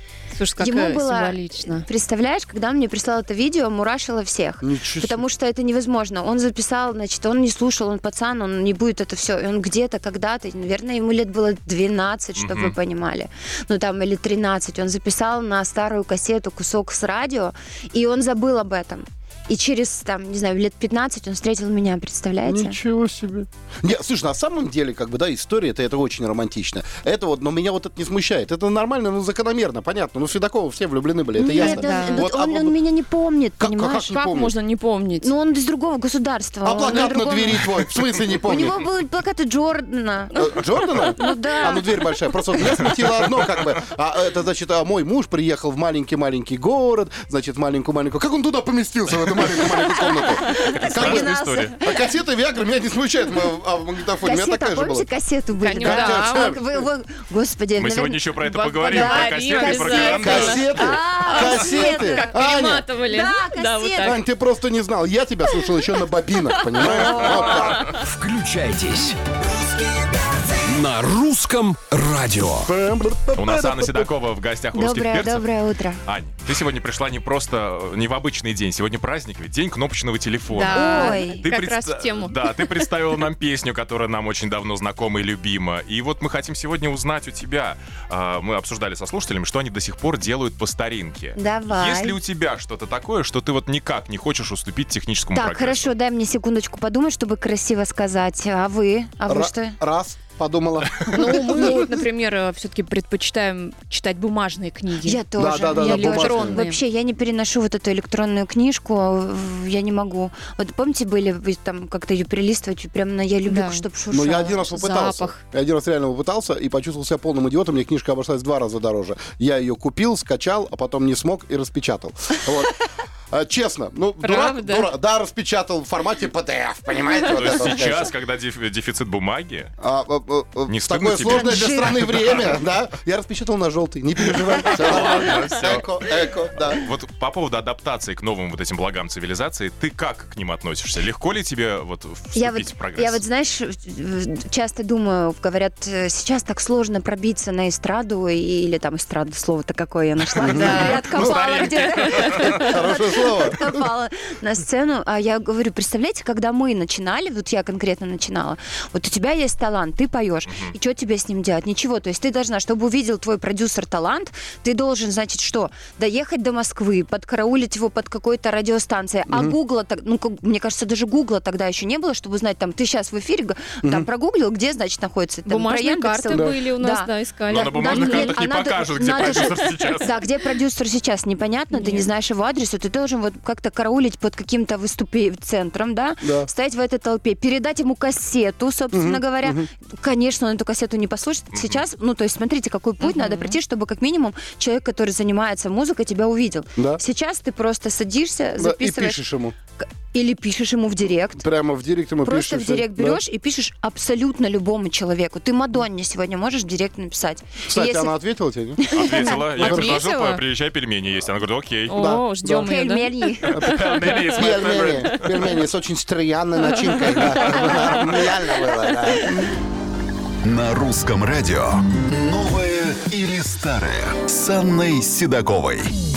Слушай, как Ему было- символично. Представляешь, когда он мне прислал это видео, мурашило всех. Ничего себе. Потому что это невозможно. Он записал, значит, он не слушал, он пацан, он не будет это все. И он где-то, когда-то, наверное, ему лет было 12, чтобы вы понимали. Ну, там, или 13. Он записал на старую кассету кусок с радио, и он забыл об этом. И через, там, не знаю, лет 15 он встретил меня, представляете? Ничего себе. Не, слушай, на самом деле, как бы, да, история это, это очень романтично. Это вот, но меня вот это не смущает. Это нормально, ну, закономерно, понятно. Ну, Федакова все влюблены были, это Нет, ясно. Ну, он, Вот, а он- вот- он меня не помнит, Как- как- понимаешь? не Как помню. можно не помнить? Ну, он из другого государства. а он плакат на другом- двери твой, в смысле не У помню? него были плакаты Джордана. Э, Джордана? Ну да. А, ну дверь большая. Просто вот меня смутило одно, как бы. А это значит, а мой муж приехал в маленький-маленький город, значит, в маленькую-маленькую. Как он туда поместился, в эту маленькую-маленькую комнату? Как бы- Странная история. А кассета Виагра меня не смущает м- а в магнитофоне. У меня Кассета, такая же была. помните, кассету были? Конечно, да. Как- вы- вы- Господи, Мы наверное- сегодня еще про это Бо- поговорим. Про подарили, кассеты, и про кассеты. карандаши. Кассеты? А, Кассеты? кассеты. Аня, Перематывали. Да, вот кассеты. так. Ань, ты просто не знал. Я тебя слушал еще на бобинах, понимаешь? Вот так. Включайтесь. На русском радио. У нас Анна Седокова в гостях у русских Доброе, перцев. доброе утро. Ань, ты сегодня пришла не просто, э, не в обычный день, сегодня праздник, ведь день кнопочного телефона. Да, Ой. Ты как предста- раз в тему. Да, ты представила нам песню, которая нам очень давно знакома и любима. И вот мы хотим сегодня узнать у тебя, а, мы обсуждали со слушателями, что они до сих пор делают по старинке. Давай. Есть ли у тебя что-то такое, что ты вот никак не хочешь уступить техническому Так, прогрессу? хорошо, дай мне секундочку подумать, чтобы красиво сказать. А вы? А вы Ра- что? Раз, подумала. Ну, мы, вот, например, все-таки предпочитаем читать бумажные книги. Я тоже. да, да, я да, тоже. бумажные. Вообще, я не переношу вот эту электронную книжку, в- я не могу. Вот помните, были вы там как-то ее перелистывать, и прям на я люблю, Да. чтобы шуршало. Ну, я один раз попытался. запах. Я один раз реально попытался и почувствовал себя полным идиотом. Мне книжка обошлась в два раза дороже. Я ее купил, скачал, а потом не смог и распечатал. Вот. А, Честно, ну, дурак, Правда? дурак. да, распечатал в формате PDF, понимаете? вот То есть это вот, конечно. сейчас, когда деф- дефицит бумаги, А, а, а, а, Не в стыдно такое тебе? сложное для Жир. страны время, да? Я распечатал на желтый, не переживай. всё нормально. всё. Эко, эко, да. вот по поводу адаптации к новым вот этим благам цивилизации, ты как к ним относишься? Легко ли тебе вот вступить Я вот, в прогресс? я вот, знаешь, в- часто думаю, говорят, э, сейчас так сложно пробиться на эстраду, и- или там эстрада, слово-то какое я нашла. Я Ну, откопала где-то. Хорошее слово. Откопала на сцену. А я говорю, представляете, когда мы начинали, вот я конкретно начинала, вот у тебя есть талант, ты поешь, и что тебе с ним делать? Ничего. То есть ты должна, чтобы увидел твой продюсер талант, ты должен, значит, что? Доехать до Москвы, подкараулить его под какой-то радиостанцией. А Гугла, так- ну, как- мне кажется, даже Гугла тогда еще не было, чтобы узнать, там, ты сейчас в эфире, г- там, прогуглил, где, значит, находится. Там, про Бумажные Яндекс карты там. были у нас, да, искали. Но на бумажных даже- картах не а надо- покажут, где надо же- продюсер сейчас. Да, где продюсер сейчас, непонятно, ты не знаешь его адреса, ты должен вот как-то караулить под каким-то выступи центром, да, Да. стоять в этой толпе, передать ему кассету, собственно говоря. Конечно, он эту кассету не послушает. Сейчас, ну, то есть смотрите, какой путь надо прийти, чтобы как минимум человек, который занимается музыкой, тебя увидел. Да. Сейчас ты просто садишься, Да, И записываешь пишешь ему. к- или пишешь ему в директ. Прямо в директ ему Ну, пишешь. Просто в всё. директ Да. берешь и пишешь абсолютно любому человеку. Ты Мадонне сегодня можешь в директ написать. И Кстати, если она ответила тебе, не? Ответила. Я предложил, Ответила? приезжай, пельмени есть. Она говорит, окей. О, Да, ждем Хель ее, Мэри. Пельмени is my favorite. Пельмени. Пельмени с очень строянной начинкой. да. Ну Нормально было, да. На русском радио. Новое или старое с Анной Седоковой. да?